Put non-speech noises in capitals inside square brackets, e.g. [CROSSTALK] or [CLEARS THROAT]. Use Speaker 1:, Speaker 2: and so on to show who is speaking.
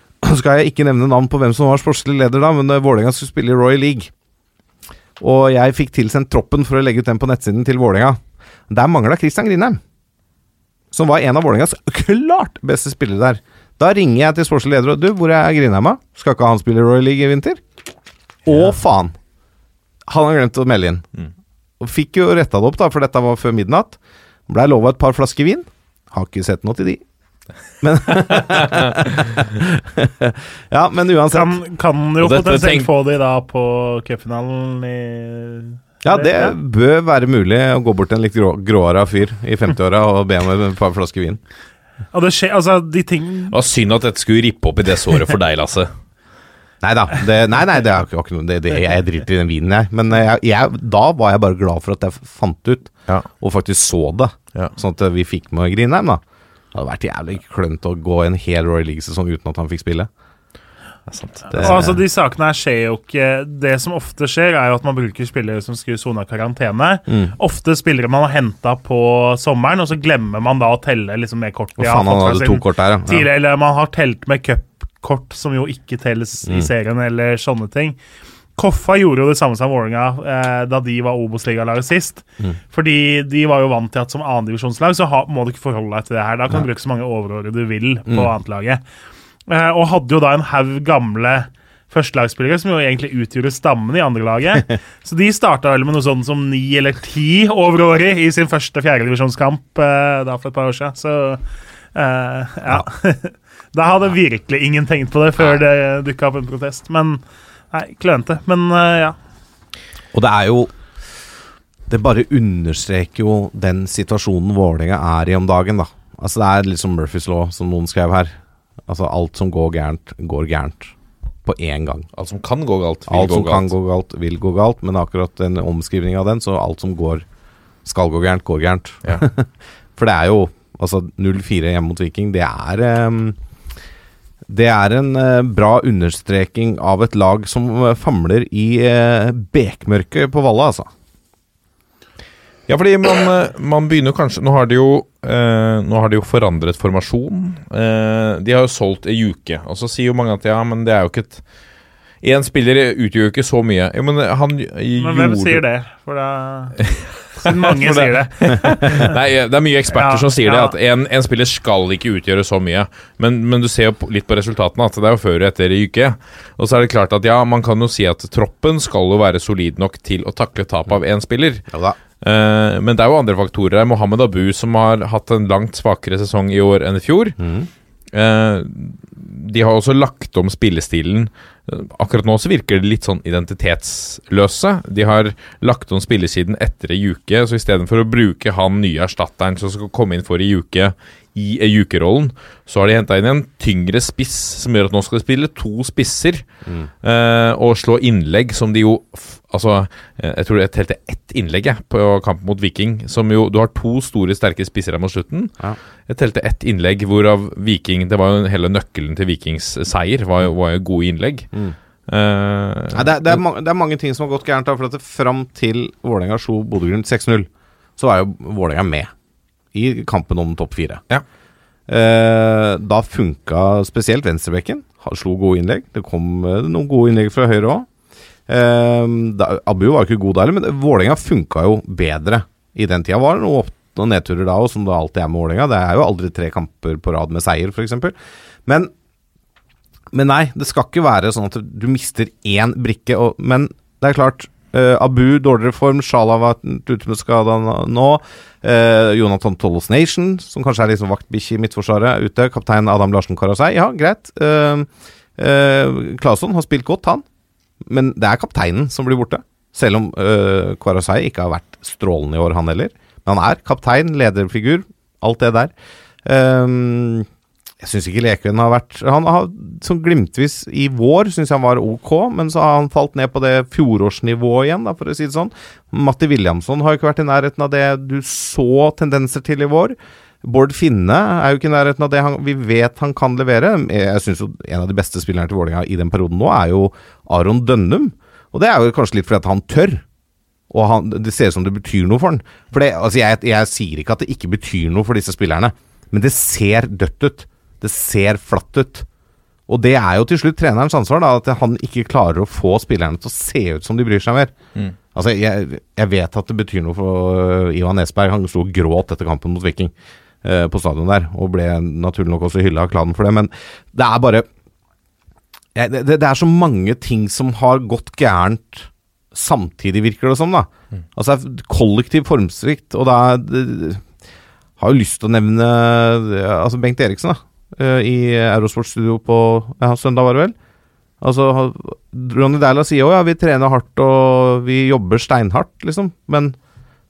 Speaker 1: [CLEARS THROAT] Skal jeg ikke nevne navn på hvem som var sportslig leder da, men uh, Vålerenga skulle spille i Royal League. Og jeg fikk tilsendt troppen for å legge ut den på nettsiden til Vålerenga. Der mangla Christian Grindheim. Som var en av Vålerengas klart beste spillere der. Da ringer jeg til sportslig leder og Du, hvor er Grindheim, da? Skal ikke han spille Royal League i vinter? Å, faen! Han har glemt å melde inn. Og fikk jo retta det opp, da, for dette var før midnatt. Blei lova et par flasker vin. Har ikke sett noe til de. Men [LAUGHS] Ja, men uansett.
Speaker 2: Kan, kan jo potensielt
Speaker 3: tenk-
Speaker 2: få de da på cupfinalen i
Speaker 1: Ja, det bør være mulig å gå bort til en litt grå, gråere fyr i 50-åra og be om et par flasker vin.
Speaker 2: Og det skjer, altså, de ting
Speaker 3: Det var synd at dette skulle rippe opp i det såret for deg, Lasse. [LAUGHS]
Speaker 1: Nei da. Det, nei, nei, det er ikke, ikke noe det, det, Jeg driter i den vinen, jeg. Men jeg, jeg, da var jeg bare glad for at jeg fant ut,
Speaker 3: Ja.
Speaker 1: og faktisk så det.
Speaker 3: Ja.
Speaker 1: Sånn at vi fikk med Grindheim, da. Det hadde vært jævlig klønt å gå en hel Royal League-sesong uten at han fikk spille.
Speaker 3: Det sant.
Speaker 1: Det,
Speaker 2: Og altså, De sakene her skjer jo ikke Det som ofte skjer, er jo at man bruker spillere som skulle sone karantene.
Speaker 1: Mm.
Speaker 2: Ofte spillere man har henta på sommeren, og så glemmer man da å telle liksom med kort Ja,
Speaker 1: faen, han hadde to kort der, ja.
Speaker 2: Tidlig, Eller man har telt med cupkort, som jo ikke telles
Speaker 1: Mm.
Speaker 2: i serien, eller sånne ting. Koffa gjorde jo det samme som Vålerenga eh, da de var Obos-ligalaget sist.
Speaker 1: Mm.
Speaker 2: Fordi de var jo vant til at som annendivisjonslag så ha, må du ikke forholde deg til det her. Da kan du bruke så mange overårige du vil på
Speaker 1: Mm.
Speaker 2: annetlaget. Eh, og hadde jo da en haug gamle førstelagsspillere som jo egentlig utgjorde stammen i andrelaget. [LAUGHS] så de starta vel med noe sånn som ni eller ti overårig i sin første fjerdedivisjonskamp eh, da for et par år siden. Så eh, ja. [LAUGHS] da hadde virkelig ingen tenkt på det før det dukka opp en protest. Men nei, klønete. Men eh, ja.
Speaker 1: Og det er jo Det bare understreker jo den situasjonen Vålerenga er i om dagen, da. Altså Det er litt som Murphys law, som noen skrev her. Altså Alt som går gærent, går gærent. På én gang.
Speaker 3: Alt som kan gå galt, vil
Speaker 1: Alt
Speaker 3: gå
Speaker 1: som kan
Speaker 3: galt.
Speaker 1: gå galt, vil gå galt. Men akkurat en omskrivning av den, så alt som går skal gå gærent, går gærent.
Speaker 3: Ja. [LAUGHS]
Speaker 1: For det er jo Altså 0-4 hjemme mot Viking, det er um, Det er en uh, bra understreking av et lag som eh, famler i uh, bekmørket på Valle, altså.
Speaker 3: Ja, fordi man, eh, man begynner kanskje Nå har de jo eh, Nå har de jo forandret formasjon. Eh, de har jo solgt ei uke, og så sier jo mange at ja, men det er jo ikke et Én spiller utgjør jo ikke så mye. Ja, men han
Speaker 2: Men hvem sier det? For da Siden mange [LAUGHS]
Speaker 3: det-
Speaker 2: sier det. [LAUGHS]
Speaker 3: Nei, det er mye eksperter
Speaker 2: Ja,
Speaker 3: som sier
Speaker 2: ja.
Speaker 3: det, at en, en spiller skal ikke utgjøre så mye. Men, men du ser jo litt på resultatene, at det er jo før og etter i uke. Og så er det klart at ja, man kan jo si at troppen skal jo være solid nok til å takle tap av én spiller.
Speaker 1: Ja da.
Speaker 3: Men det er jo andre faktorer. her. Mohammed Abu, som har hatt en langt svakere sesong i år enn i fjor. Eh, de har også lagt om spillestilen. Eh, Akkurat nå så virker det litt sånn identitetsløse. De har lagt om spillesiden etter ei uke, så istedenfor å bruke han nye erstatteren som skal komme inn for ei uke i Ejuke-rollen. så har de henta inn en tyngre spiss, som gjør at nå skal de spille to spisser. eh, og slå innlegg som de jo Altså, eh, jeg tror jeg telte ett innlegg jeg, på kampen mot Viking. Som jo Du har to store, sterke spisser her mot slutten.
Speaker 1: Ja.
Speaker 3: Jeg telte ett innlegg hvorav Viking Det var jo hele nøkkelen til Vikings seier, var var jo gode innlegg.
Speaker 1: Mm.
Speaker 3: Uh,
Speaker 1: Nei, det, er, det, er mange, det er mange ting som har gått gærent. da, For at Fram til Vålerenga slo Bodø-Glimt 6-0, så var jo Vålerenga med i kampen om topp fire.
Speaker 3: Ja.
Speaker 1: Eh, da funka spesielt venstrebekken. Han Slo gode innlegg. Det kom eh, noen gode innlegg fra høyre òg. Eh, Abu var ikke god der, men Vålerenga funka jo bedre i den tida. Var det noen opp- og nedturer da òg, som det alltid er med Vålerenga. Det er jo aldri tre kamper på rad med seier, f.eks. Men men nei, det skal ikke være sånn at du mister én brikke. Og, men det er klart, eh, Abu dårligere form, Shala var ute med skada nå. Uh, Jonathan Tollos Nation, som kanskje er liksom vaktbikkje i Midtforsvaret, ute. Kaptein Adam Larsen Karasei, ja, greit. Uh, Claesson har spilt godt, han. Men det er kapteinen som blir borte. Selv om uh, Karasei ikke har vært strålende i år, han heller. Men han er kaptein, lederfigur, alt det der. Um, Jeg syns ikke Lekven har vært Han har sånn glimtvis i vår syns jeg han var ok, men så har han falt ned på det fjorårsnivået igjen, da, for å si det sånn. Matti Williamson har jo ikke vært i nærheten av det du så tendenser til i vår. Bård Finne er jo ikke i nærheten av det han, vi vet han kan levere. Jeg syns jo en av de beste spillerne til Vålerenga i den perioden nå er jo Aron Dønnum. Og det er jo kanskje litt fordi at han tør. Og han, det ser ut som det betyr noe for han. For det, altså jeg, jeg sier ikke at det ikke betyr noe for disse spillerne, men det ser dødt ut. Det ser flatt ut. Og det er jo til slutt trenerens ansvar, da, at han ikke klarer å få spillerne til å se ut som de bryr seg mer. Altså, jeg, jeg vet at det betyr noe for Ivan Nesberg. Han sto og gråt etter kampen mot Viking eh, på stadion der, og ble naturlig nok også hylla av klanen for det, men det er bare jeg, det, det er så mange ting som har gått gærent samtidig, virker det som. da Altså kollektiv formsvikt, og da har jo lyst til å nevne ja, altså Bengt Eriksen, da. Eh, I Eurosport-studio på ja, søndag, var det vel. Altså, Ronny Deila sier jo ja, vi trener hardt og vi jobber steinhardt, liksom. Men